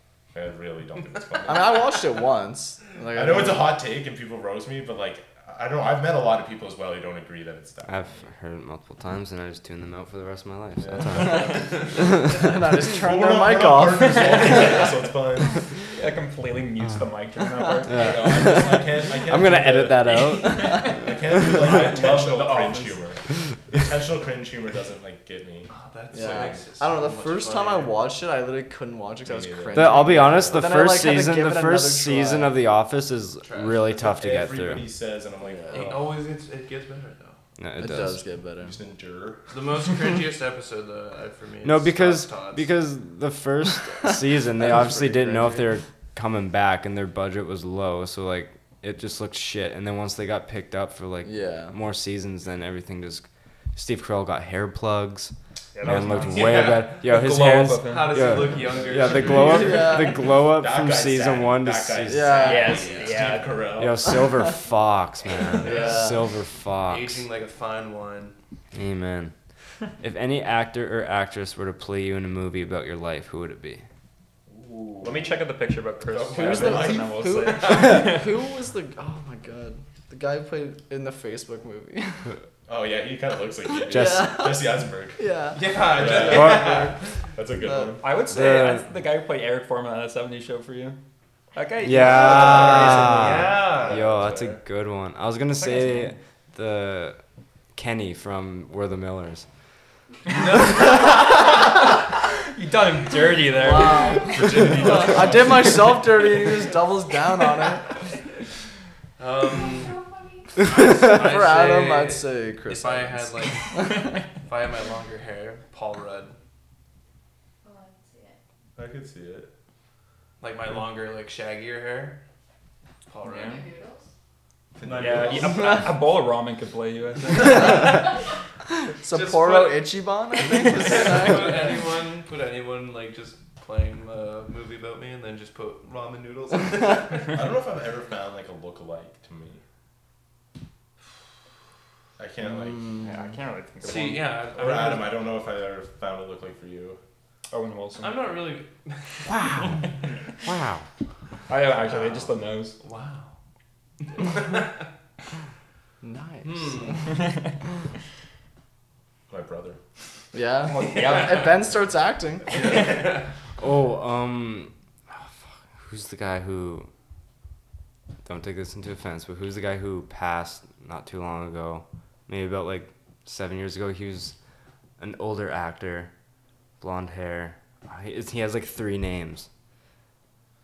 I really don't think it's funny. I mean, I watched it once. Like, I know it's a hot take and people roast me, but like I don't. I've met a lot of people as well who don't agree that it's that. I've heard it multiple times, and I just tune them out for the rest of my life. So Yeah. that's all right. and I just Well, turned we're their not- mic we're not off. partners, so it's fine. I completely mutes the mic during that part. You know, I'm, just, I can't, I can't I'm gonna do the- edit that out. I can't do like the intentional The cringe office. humor. Intentional cringe humor doesn't like get me. Oh, that's what Yeah. makes it I don't know. so The much first time I funnier. watched it, I literally couldn't watch it 'cause Me I was neither. cringing. The, I'll be honest. The But then I, first like, had to season, give the it first another season try. of The Office is Try. really tough to get through. Everybody says, and I'm like, Yeah. It oh, always gets, it gets better though. No, It, it, does. does. get better. just endure. The most cringiest episode though uh, for me. No, is because Scott's Tots. because the first season they That was obviously pretty didn't know if they were coming back, and their budget was low, so like it just looked shit. And then once they got picked up for like Yeah. more seasons, then everything just. Steve Carell got hair plugs. Yeah, that Man was looked nice. way Yeah. better. Yo, his Glow up hair's of him. how does yeah. he look younger? Yeah, the glow up, Yeah. the glow up That from guy's season sad. one to That guy's season. Yeah. Yes, Steve yeah. Carell. Yo, Silver Fox, man. Yeah. Silver Fox. Aging like a fine wine. Amen. If any actor or actress were to play you in a movie about your life, who would it be? Ooh. Let me check out the picture book first. Who's the and then we'll who, see. who was the oh my god the guy who played in the Facebook movie? Oh yeah, he kind of looks like you. Jesse- Jesse Eisenberg. yeah. Yeah, Yeah. Or- That's a good Uh, one. I would say The- that's the guy who played Eric Foreman on that 70s show for you. That guy. Yeah. yeah. Yo, that's a good one. I was gonna say the Kenny from We're the Millers. You done him dirty there. I did myself dirty. and He just doubles down on it. Um, So funny. I For Adam, I'd say say Chris. if I Evans. had like, if I had my longer hair, Paul Rudd, Oh, let's see it. I could see it. like my longer, like shaggier hair, Paul Rudd. Yeah. Noodles. Yeah, yeah, a, a bowl of ramen could play you. I think. Sapporo put- Ichiban, I think. was the guy. put anyone, put anyone like just playing a movie about me, and then just put ramen noodles. I don't know if I've ever found like a look-alike to me. I can't like. Yeah, I can't really think of one. See, yeah, I, Or I Adam, I don't know if I ever found a look-alike for you. Owen Wilson. I'm not really. Wow. I don't actually, just the nose. Wow. Nice. Hmm. My brother. Yeah. yeah. If Ben starts acting, Oh, um, oh, fuck. who's the guy who? Don't take this into offense, but who's the guy who passed not too long ago? Maybe about like seven years ago. He was an older actor, blonde hair. Uh, He, is- he has like three names.